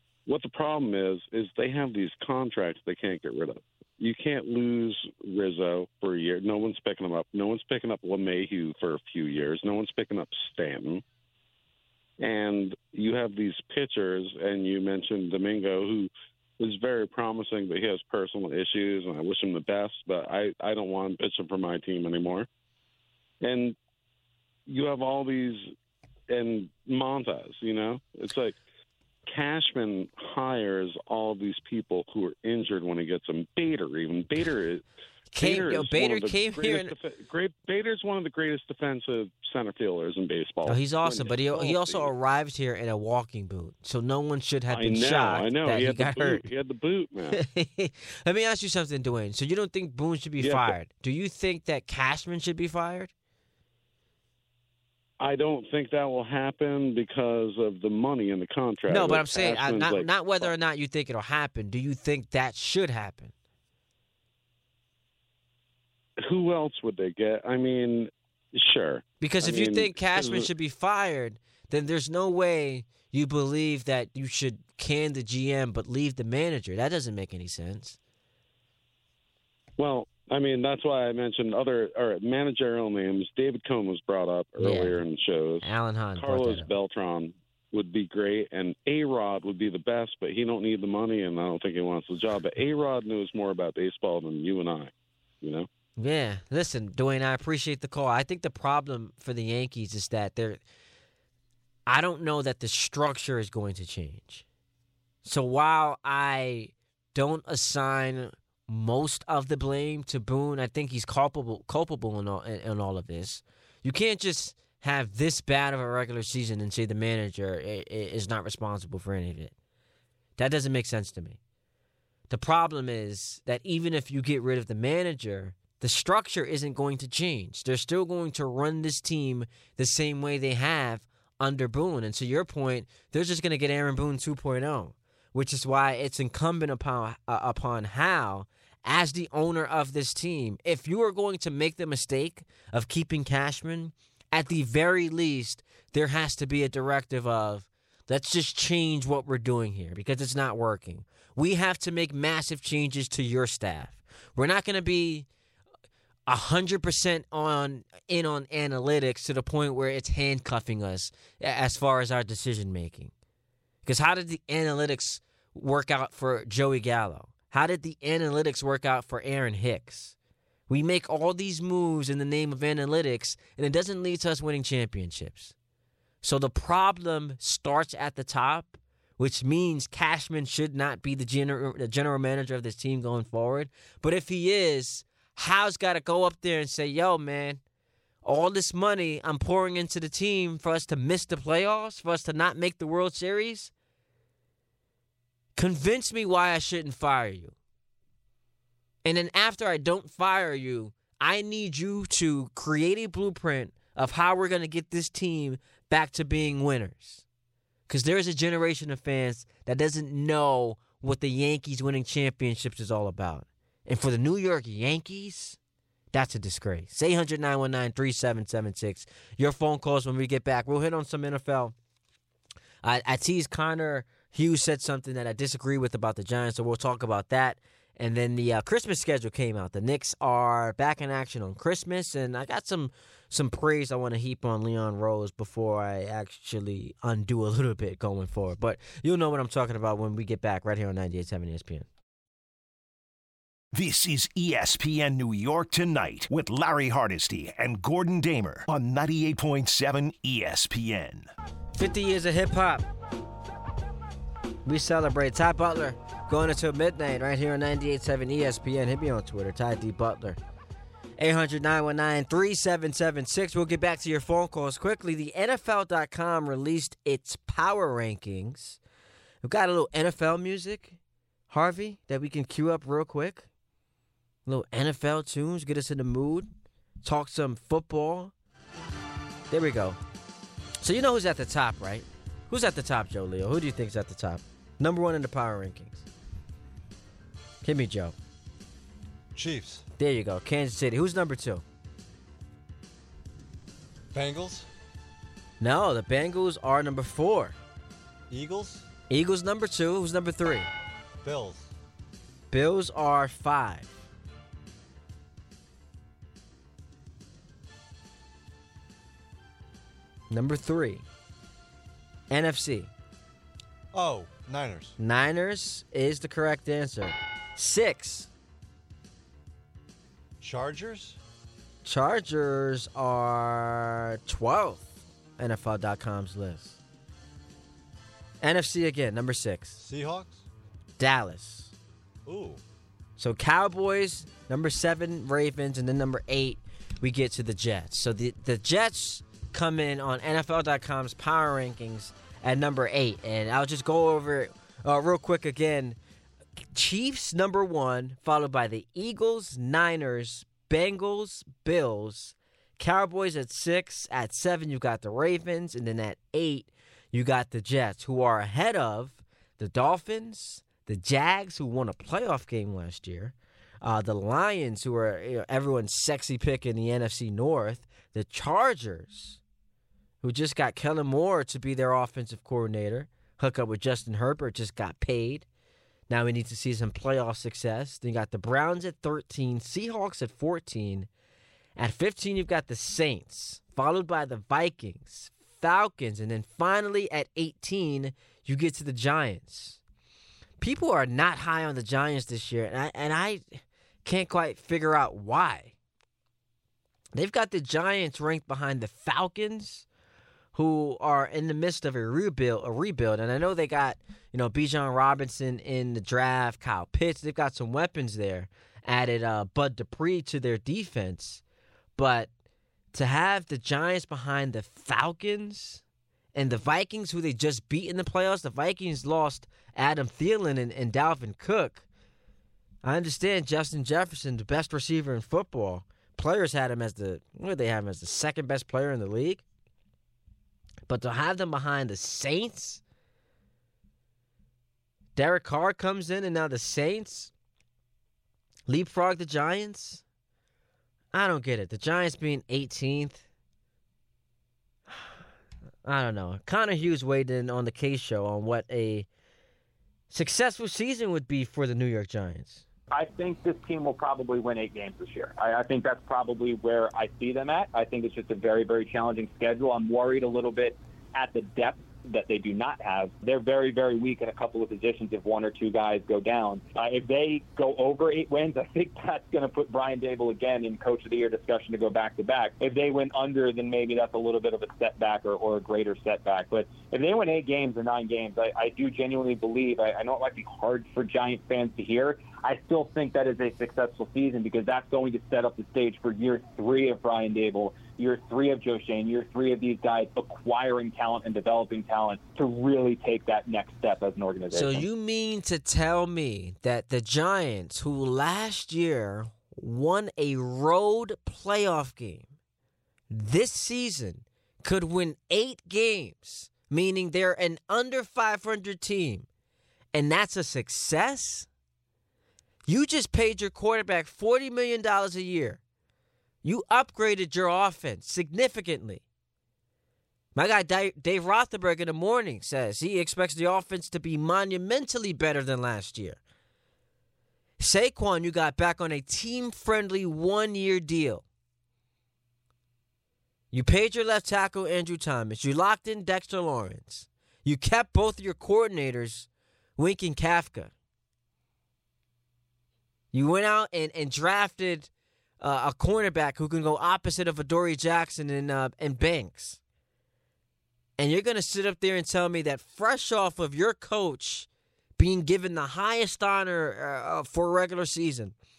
what the problem is is they have these contracts they can't get rid of. You can't lose Rizzo for a year. No one's picking him up. No one's picking up LeMahieu for a few years. No one's picking up Stanton. And you have these pitchers, and you mentioned Domingo, who is very promising, but he has personal issues, and I wish him the best. But I, I don't want him pitching for my team anymore. And you have all these, and Montas, you know, it's like Cashman hires all these people who are injured when he gets them. Bader, even Bader is. Came, Bader, is Bader one of the came here greatest and great. Bader's one of the greatest defensive center fielders in baseball. Oh, he's awesome, but he he also arrived here in a walking boot, so no one should have I been know, shocked I know. that he he, had got the boot. hurt. He had the boot, man. Let me ask you something, Dwayne. So you don't think Boone should be Yeah, but- fired? Do you think that Cashman should be fired? I don't think that will happen because of the money in the contract. no, but I'm saying uh, Cashman's not like, not whether or not you think it'll happen. Do you think that should happen? who else would they get? I mean, sure. Because I if you think Cashman should be fired, then there's no way you believe that you should can the GM but leave the manager. That doesn't make any sense. Well, I mean, that's why I mentioned other or managerial names. David Cone was brought up Yeah. earlier in the shows. Alan Hahn. Carlos. Beltran would be great, and A Rod would be the best, but he don't need the money, and I don't think he wants the job. But A Rod knows more about baseball than you and I. You know. Yeah, listen, Dwayne, I appreciate the call. I think the problem for the Yankees is that they're. I don't know that the structure is going to change. So while I don't assign most of the blame to Boone, I think he's culpable culpable in all in, in all of this. You can't just have this bad of a regular season and say the manager is not responsible for any of it. That doesn't make sense to me. The problem is that even if you get rid of the manager, the structure isn't going to change. They're still going to run this team the same way they have under Boone. And to your point, they're just going to get Aaron Boone 2.0, which is why it's incumbent upon uh, upon Hal as the owner of this team. If you are going to make the mistake of keeping Cashman, at the very least, there has to be a directive of let's just change what we're doing here because it's not working. We have to make massive changes to your staff. We're not going to be hundred percent on in on analytics to the point where it's handcuffing us as far as our decision making. Because how did the analytics work out for Joey Gallo? How did the analytics work out for Aaron Hicks? We make all these moves in the name of analytics, and it doesn't lead to us winning championships. So the problem starts at the top, which means Cashman should not be the general, the general manager of this team going forward. But if he is, Howe's got to go up there and say, yo, man, all this money I'm pouring into the team for us to miss the playoffs, for us to not make the World Series, convince me why I shouldn't fire you. And then after I don't fire you, I need you to create a blueprint of how we're going to get this team back to being winners. Because there is a generation of fans that doesn't know what the Yankees winning championships is all about. And for the New York Yankees, that's a disgrace. 800 919 3776. Your phone calls when we get back. We'll hit on some NFL. I, I teased Connor Hughes said something that I disagree with about the Giants, so we'll talk about that. And then the uh, Christmas schedule came out. The Knicks are back in action on Christmas, and I got some some praise I want to heap on Leon Rose before I actually undo a little bit going forward. But you'll know what I'm talking about when we get back right here on 98.7 ESPN. This is ESPN New York Tonight with Larry Hardesty and Gordon Damer on 98.7 ESPN. 50 years of hip hop. We celebrate Ty Butler going until midnight right here on 98.7 ESPN. Hit me on Twitter, Ty D. Butler. 800 919 3776. We'll get back to your phone calls quickly. The NFL.com released its power rankings. We've got a little NFL music, Harvey, that we can cue up real quick. Little NFL tunes, get us in the mood, talk some football. There we go. So you know who's at the top, right? Who's at the top, Joe Leo? Who do you think's at the top? Number one in the power rankings. Hit me, Joe. Chiefs. There you go. Kansas City. Who's number two? Bengals. No, the Bengals are number four. Eagles. Eagles number two. Who's number three? Bills. Bills are five. Number three. NFC. Oh, Niners. Niners is the correct answer. Six. Chargers. Chargers are 12th. NFL.com's list. NFC again, number six. Seahawks. Dallas. Ooh. So Cowboys, number seven, Ravens, and then number eight, we get to the Jets. So the, the Jets come in on NFL.com's power rankings at number eight. And I'll just go over it uh, real quick again. Chiefs, number one, followed by the Eagles, Niners, Bengals, Bills, Cowboys at six. At seven, you've got the Ravens. And then at eight, you got the Jets, who are ahead of the Dolphins, the Jags, who won a playoff game last year, uh, the Lions, who are you know, everyone's sexy pick in the NFC North, the Chargers, who just got Kellen Moore to be their offensive coordinator, hook up with Justin Herbert, just got paid. Now we need to see some playoff success. Then you got the Browns at 13, Seahawks at 14. At 15, you've got the Saints, followed by the Vikings, Falcons, and then finally at 18, you get to the Giants. People are not high on the Giants this year, and I, and I can't quite figure out why. They've got the Giants ranked behind the Falcons, who are in the midst of a rebuild, a rebuild, and I know they got you know Bijan Robinson in the draft, Kyle Pitts. They've got some weapons there. Added uh, Bud Dupree to their defense, but to have the Giants behind the Falcons and the Vikings, who they just beat in the playoffs, the Vikings lost Adam Thielen and, and Dalvin Cook. I understand Justin Jefferson, the best receiver in football. Players had him as the what did they have him as the second best player in the league. But to have them behind the Saints, Derek Carr comes in, and now the Saints leapfrog the Giants. I don't get it. The Giants being 18th. I don't know. Connor Hughes weighed in on the K show on what a successful season would be for the New York Giants. I think this team will probably win eight games this year. I, I think that's probably where I see them at. I think it's just a very, very challenging schedule. I'm worried a little bit at the depth that they do not have. They're very, very weak in a couple of positions if one or two guys go down. Uh, if they go over eight wins, I think that's going to put Brian Daboll again in Coach of the Year discussion to go back to back. If they went under, then maybe that's a little bit of a setback or, or a greater setback. But if they win eight games or nine games, I, I do genuinely believe, I, I know it might be hard for Giant fans to hear, I still think that is a successful season because that's going to set up the stage for year three of Brian Daboll, year three of Joe Schoen, year three of these guys acquiring talent and developing talent to really take that next step as an organization. So you mean to tell me that the Giants, who last year won a road playoff game, this season could win eight games, meaning they're an under 500 team, and that's a success? You just paid your quarterback $40 million a year. You upgraded your offense significantly. My guy Dave Rothenberg in the morning says he expects the offense to be monumentally better than last year. Saquon, you got back on a team friendly one year deal. You paid your left tackle, Andrew Thomas. You locked in Dexter Lawrence. You kept both of your coordinators, Wink and Kafka. You went out and, and drafted uh, a cornerback who can go opposite of Adoree Jackson and uh, and Banks. And you're going to sit up there and tell me that fresh off of your coach being given the highest honor uh, for a regular season,